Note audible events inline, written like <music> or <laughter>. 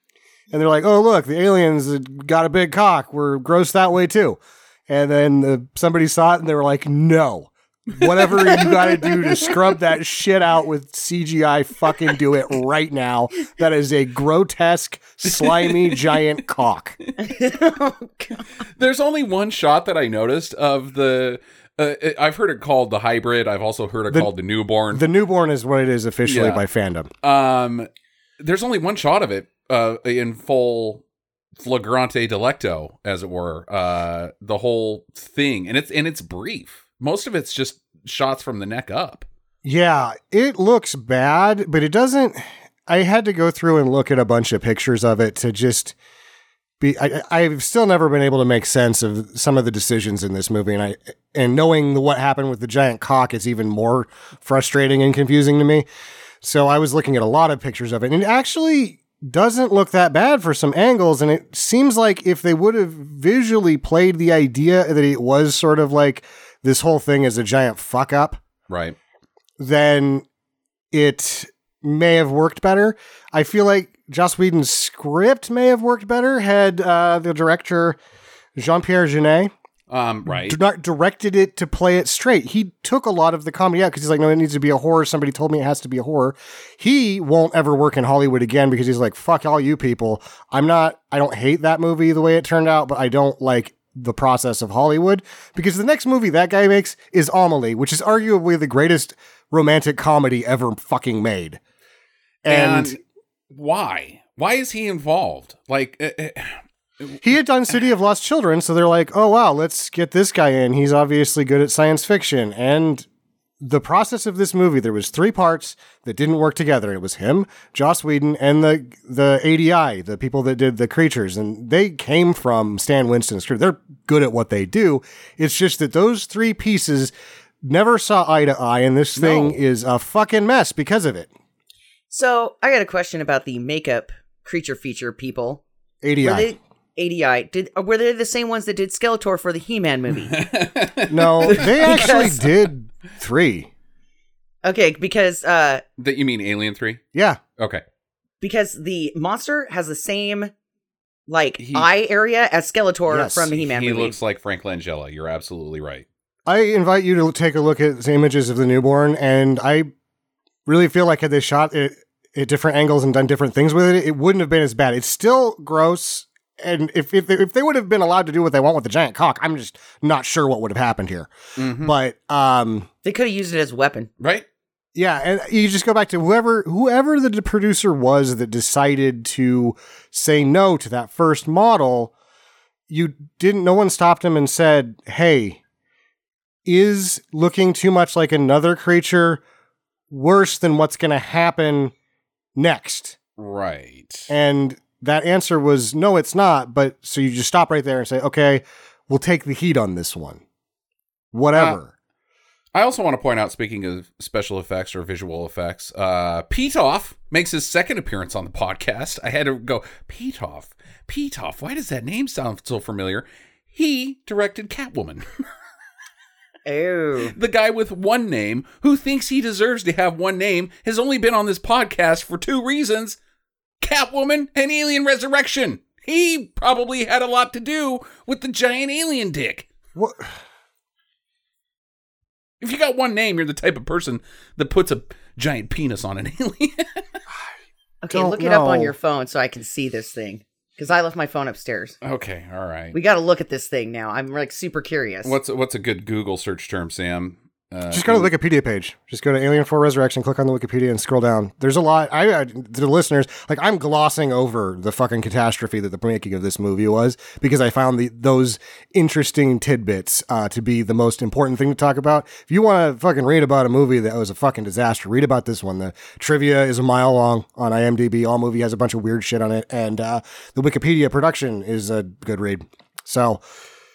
And they're like, oh, look, the aliens got a big cock. We're gross that way too. And then the, somebody saw it and they were like, no, whatever <laughs> you got to do to scrub that shit out with CGI, fucking do it right now. That is a grotesque, slimy, giant cock. oh, <laughs> God. There's only one shot that I noticed of the. Uh, I've heard it called the hybrid. I've also heard it The- called the newborn. The newborn is what it is officially Yeah. by fandom. um, there's only one shot of it uh, in full flagrante delicto, as it were. Uh, the whole thing, and it's and it's brief. Most of it's just shots from the neck up. Yeah, it looks bad, but it doesn't. I had to go through and look at a bunch of pictures of it to just be. I, I've still never been able to make sense of some of the decisions in this movie, and I and knowing what happened with the giant cock is even more frustrating and confusing to me. So I was looking at a lot of pictures of it, and it actually doesn't look that bad for some angles. And it seems like if they would have visually played the idea that it was sort of like this whole thing is a giant fuck up Right. then it may have worked better. I feel like Joss Whedon's script may have worked better had uh, the director Jean Pierre Jeunet Um. Right. not directed it to play it straight. He took a lot of the comedy out because he's like, no, it needs to be a horror. Somebody told me it has to be a horror. He won't ever work in Hollywood again because he's like, fuck all you people. I'm not, I don't hate that movie the way it turned out, but I don't like the process of Hollywood because the next movie that guy makes is Amelie, which is arguably the greatest romantic comedy ever fucking made. And, and why? Why is he involved? Like, uh, uh, he had done City of Lost Children, so they're like, oh wow, let's get this guy in. He's obviously good at science fiction. And the process of this movie, there was three parts that didn't work together. It was him, Joss Whedon, and the the ADI, the people that did the creatures, and they came from Stan Winston's crew. They're good at what they do. It's just that those three pieces never saw eye to eye, and this thing No. is a fucking mess because of it. So I got a question about the makeup creature feature people. ADI. Were they ADI? Did uh, were they the same ones that did Skeletor for the He-Man movie? <laughs> no, they <laughs> actually did three. okay, because uh that you mean Alien Three? Yeah. Okay. because the monster has the same like He- eye area as Skeletor Yes, from the He-Man he movie. looks like Frank Langella. You're absolutely right. I invite you to take a look at the images of the newborn, and I really feel like had they shot it at different angles and done different things with it, it wouldn't have been as bad. It's still gross, and if if they, if they would have been allowed to do what they want with the giant cock, I'm just not sure what would have happened here. Mhm. But um, they could have used it as a weapon. Right? yeah, and you just go back to whoever whoever the producer was that decided to say no to that first model. You didn't. No one stopped him and said, "Hey, is looking too much like another creature worse than what's going to happen next?" Right. And that answer was no, it's not. But so you just stop right there and say, "Okay, we'll take the heat on this one." Whatever. I also want to point out, speaking of special effects or visual effects, uh, Pitof makes his second appearance on the podcast. I had to go, Pitof, Pitof, why does that name sound so familiar? He directed Catwoman. <laughs> Oh. the guy with one name who thinks he deserves to have one name has only been on this podcast for two reasons Catwoman and Alien Resurrection. He probably had a lot to do with the giant alien dick. What? If you got one name, you're the type of person that puts a giant penis on an <laughs> alien. Okay, Don't look it up on your phone so I can see this thing. Because I left my phone upstairs. okay, all right. We got to look at this thing now. I'm like super curious. What's what's a good Google search term, Sam? Uh, Just go to the Wikipedia page. Just go to Alien 4 Resurrection, click on the Wikipedia, and scroll down. There's a lot. I, I to the listeners, like I'm glossing over the fucking catastrophe that the making of this movie was because I found the those interesting tidbits uh, to be the most important thing to talk about. If you want to fucking read about a movie that was a fucking disaster, read about this one. The trivia is a mile long on IMDb. All movie has a bunch of weird shit on it, and uh, the Wikipedia production is a good read. So.